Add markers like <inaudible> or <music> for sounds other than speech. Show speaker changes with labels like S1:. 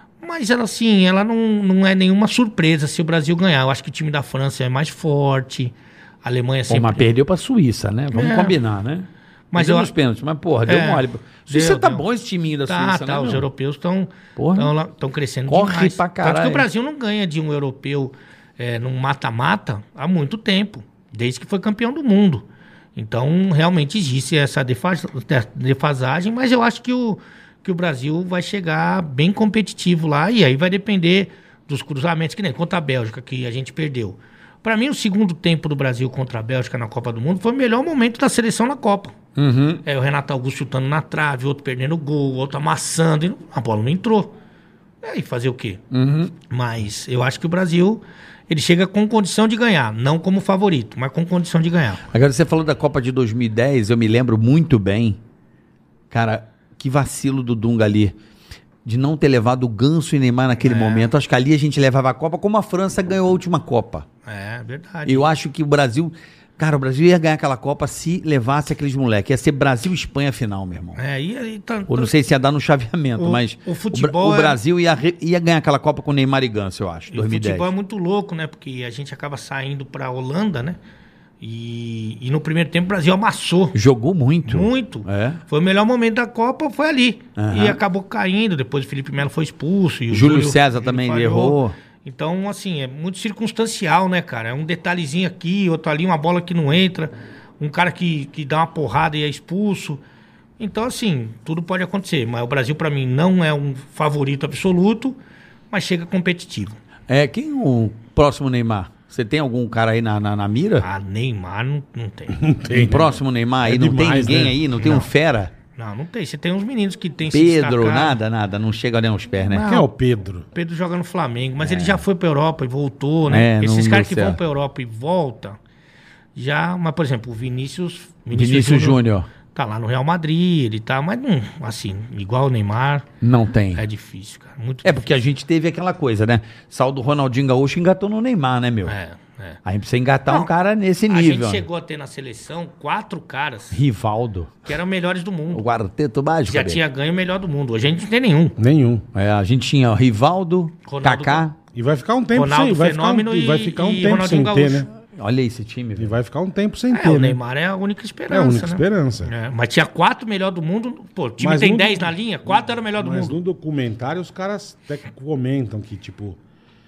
S1: Mas ela sim, ela não, não é nenhuma surpresa se o Brasil ganhar. Eu acho que o time da França é mais forte. A Alemanha
S2: Pô,
S1: sempre É.
S2: mas perdeu pra Suíça, né? Vamos combinar, né?
S1: Mas
S2: Perdeu
S1: eu-
S2: nos pênaltis, mas porra, deu
S1: É.
S2: mole. Suíça
S1: Deu,
S2: tá
S1: deu.
S2: bom esse timinho da
S1: Tá,
S2: Suíça,
S1: tá.
S2: né?
S1: os
S2: meu?
S1: europeus estão
S2: Porra.
S1: estão crescendo
S2: Corre
S1: demais.
S2: pra
S1: Tanto
S2: caralho.
S1: que o Brasil não ganha de um europeu é, num mata-mata há muito tempo, desde que foi campeão do mundo. Então, realmente existe essa defas- defasagem, mas eu acho que o, que o Brasil vai chegar bem competitivo lá, e aí vai depender dos cruzamentos, que nem contra a Bélgica, que a gente perdeu. Pra mim, o segundo tempo do Brasil contra a Bélgica na Copa do Mundo foi o melhor momento da seleção na Copa.
S2: Uhum.
S1: É, o Renato Augusto chutando na trave, outro perdendo o gol, outro amassando. E não- a bola não entrou. É, E aí, fazer o quê?
S2: Uhum.
S1: Mas eu acho que o Brasil, ele chega com condição de ganhar. Não como favorito, mas com condição de ganhar.
S2: Agora você falou da Copa de 2010, eu me lembro muito bem. Cara, que vacilo do Dunga ali. De não ter levado o Ganso e Neymar naquele
S1: É.
S2: momento. Acho que ali a gente levava a Copa como a França ganhou a última Copa.
S1: É, verdade.
S2: Eu acho que o Brasil. Cara, o Brasil ia ganhar aquela Copa se levasse aqueles moleques. Ia ser Brasil-Espanha final, meu irmão.
S1: É, e aí tá-
S2: Ou não sei se ia dar no chaveamento,
S1: O-
S2: mas
S1: o
S2: Bra-
S1: futebol
S2: o
S1: é-
S2: Brasil ia, re- ia ganhar aquela Copa com Neymar e Ganso, eu acho,
S1: E o
S2: 2010.
S1: futebol é muito louco, né? Porque a gente acaba saindo pra Holanda, né? E, e no primeiro tempo o Brasil amassou.
S2: Jogou muito.
S1: Muito.
S2: É.
S1: Foi o melhor momento da Copa, foi ali.
S2: Aham.
S1: E acabou caindo. Depois o Felipe Melo foi expulso. E o
S2: Júlio César também
S1: falhou.
S2: errou.
S1: Então, assim, é muito circunstancial, né, cara? É um detalhezinho aqui, outro ali, uma bola que não entra, um cara que, que dá uma porrada e é expulso. Então, assim, tudo pode acontecer. Mas o Brasil, pra mim, não é um favorito absoluto, mas chega competitivo.
S2: É, quem o próximo Neymar? Você tem algum cara aí na, na, na mira?
S1: Ah, Neymar não,
S2: <laughs>
S1: não tem. né?
S2: um próximo Neymar aí?
S3: É
S2: não
S3: demais,
S2: tem ninguém
S3: né?
S2: aí? Não tem um fera?
S1: Não, não tem. Você tem uns meninos que tem
S2: Pedro, nada, nada. Não chega nem aos pés, né?
S3: Quem é o Pedro?
S1: Pedro joga no Flamengo, mas ele já foi pra Europa e voltou, né?
S2: É,
S1: Esses
S2: não
S1: caras que
S2: deu
S1: vão
S2: certo.
S1: pra Europa e voltam, já. Mas, por exemplo, o Vinícius.
S2: Vinícius Júnior.
S1: Tá lá no Real Madrid, ele tá, mas não, assim, igual o Neymar,
S2: Não tem.
S1: é difícil, cara. Muito
S2: É porque a gente teve aquela coisa, né? Sal do Ronaldinho Gaúcho engatou no Neymar, né, meu?
S1: difícil. É, é.
S2: Aí precisa engatar
S1: Não,
S2: um cara nesse
S1: A
S2: nível.
S1: gente chegou a ter na seleção quatro caras
S2: Rivaldo.
S1: que eram melhores do mundo.
S2: O quarteto mágico.
S1: Já
S2: dele.
S1: tinha ganho o melhor do mundo. Hoje a gente não tem nenhum.
S3: Nenhum.
S2: É, a gente tinha Rivaldo,
S1: Ronaldo-
S2: Kaká.
S3: E vai ficar um tempo
S1: Ronaldo
S3: sem, vai ficar um,
S1: Fenômeno
S3: e vai
S1: e-
S3: ficar um
S1: e
S3: tempo sem
S1: Ronaldinho
S3: ter,
S1: Gaúcho.
S3: né?
S2: Olha esse time,
S3: E
S2: velho.
S3: vai ficar um tempo sem
S1: É,
S3: ter,
S1: o
S3: né?
S1: Neymar é a única
S3: É
S1: esperança.
S3: a única
S1: né?
S3: esperança.
S1: É, mas tinha quatro melhor do mundo. Pô, o time
S3: Mas
S1: tem
S3: no-
S1: 10 na linha, quatro era o melhor do
S3: Mas
S1: mundo.
S3: no documentário os caras até que comentam que, tipo,